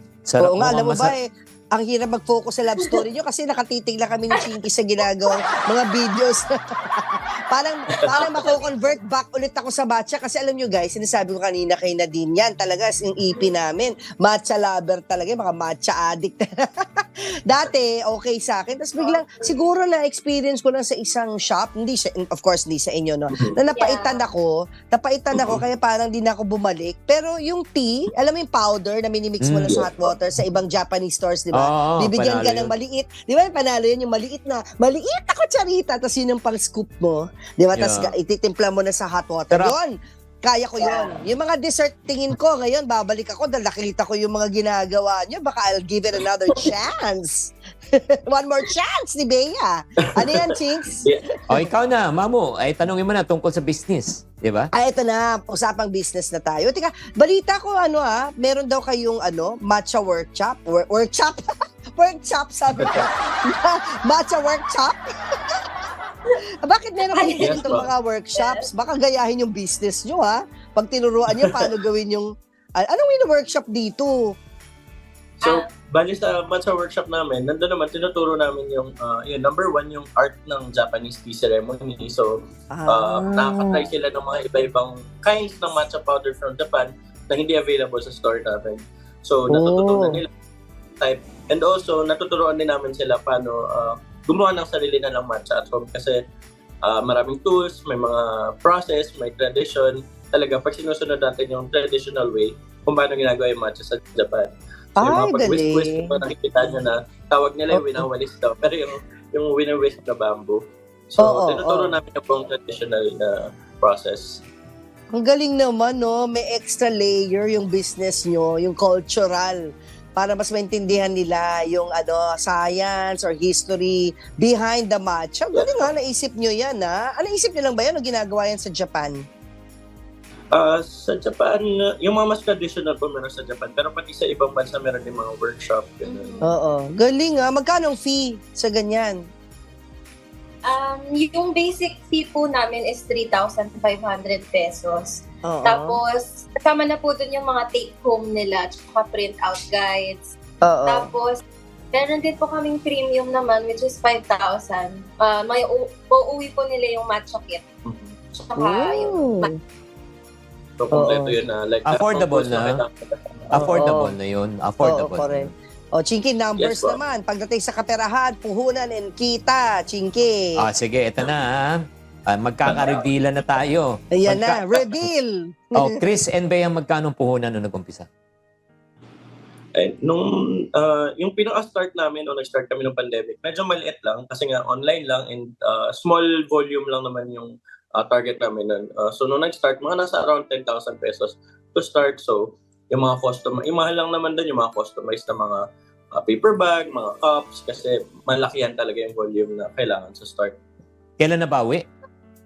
Sarap Oo nga, alam mo ba eh, ang hirap mag-focus sa love story nyo kasi nakatitig lang kami ni Chinky sa ginagawang mga videos. parang parang mako-convert back ulit ako sa matcha kasi alam nyo guys, sinasabi ko kanina kay Nadine yan talaga yung EP namin. Matcha lover talaga, mga matcha addict. Dati, okay sa akin. Tapos biglang, siguro na experience ko lang sa isang shop, hindi siya, of course, hindi sa inyo, no? Na napaitan ako, napaitan ako, kaya parang di na ako bumalik. Pero yung tea, alam mo yung powder na minimix mo Mm. na sa hot water sa ibang Japanese stores, di ba? Oo, Bibigyan ka panalo ng yun. maliit. Di ba yung panalo yun, yung maliit na, maliit ako charita, tapos yun yung pang-scoop mo. Di ba? Tapos Yeah. ititimpla mo na sa hot water. Sarap. Yun, kaya ko yun. Yung mga dessert tingin ko, ngayon babalik ako dahil nakikita ko yung mga ginagawa nyo. Baka I'll give it another chance. One more chance ni Bea. Ano yan, Chinks? O, ikaw na, Mamu, ay tanongin mo na tungkol sa business, di ba? Ah, ito na, usapang business na tayo. Tika, balita ko ano ah, meron daw kayong ano, matcha workshop, Wor- workshop, workshop sabi ko. matcha workshop? Bakit meron kayo Yes, ganitong mga workshops? Baka gayahin yung business nyo ha. Pag tinuruan nyo paano gawin yung, ah, anong yung workshop dito? So, bali sa matcha workshop namin, nandun naman, tinuturo namin yung, ah, yun, number one, yung art ng Japanese tea ceremony. So, uh, nakakatry sila ng mga iba-ibang kinds ng matcha powder from Japan na hindi available sa store namin. So, natututunan Oh. nila type. And also, natuturuan din namin sila paano ah, gumawa ng sarili na ng matcha at home kasi ah, maraming tools, may mga process, may tradition. Talaga, pag sinusunod natin yung traditional way kung paano ginagawa yung matcha sa Japan. So, yung Ay, mga pag-whisk-whisk, nakikita nyo na tawag nila yung winawalis daw. Pero yung, yung winner-whisk na bamboo. So, Oo, tinuturo oo. namin yung buong traditional na process. Ang galing naman, no? May extra layer yung business nyo, yung cultural, para mas maintindihan nila yung ano, science or history behind the matcha. Galing nga, naisip nyo yan, ha? Ano, naisip nyo lang ba yan o ginagawa yan sa Japan? Ah, sa Japan, uh, yung mga mas traditional po meron sa Japan. Pero pati sa ibang bansa meron din mga workshop. ganun. Oo. Galing, ha? Magkano ang fee sa ganyan? Um, yung basic fee po namin is 3,500 pesos. Oo. Tapos, kasama na po dun yung mga take-home nila, tsaka print-out guides. Oo. Tapos, meron din po kaming premium naman, which is 5,000. Uh, may u- uuwi po nila yung matcha kit. Tsaka yung Ooh. So, kompleto Oo. yun na. Like, Affordable na. Affordable na yun. Affordable. Oo, correct. O, Chinky, numbers Yes, po. naman. Pagdating sa kaperahan, puhunan and kita, Chinky. Ah, sige, ito na. ah. Ah, magkaka-reveal na tayo. Ayan na, Magka- reveal. Oh, Chris and Bea, magkano ang puhunan nung nag-umpisa? Eh, nung, ah, yung pinaka-start namin, nung nag-start kami ng pandemic, medyo maliit lang kasi nga online lang and ah, small volume lang naman yung ah, target namin nun. Ah, so, nung nag-start, mga nasa around 10,000 pesos to start. So, yung mga customer, yung mahal lang naman doon yung mga customized na mga ah, paper bag, mga cups, kasi malakihan talaga yung volume na kailangan sa start. Kailan nabawi?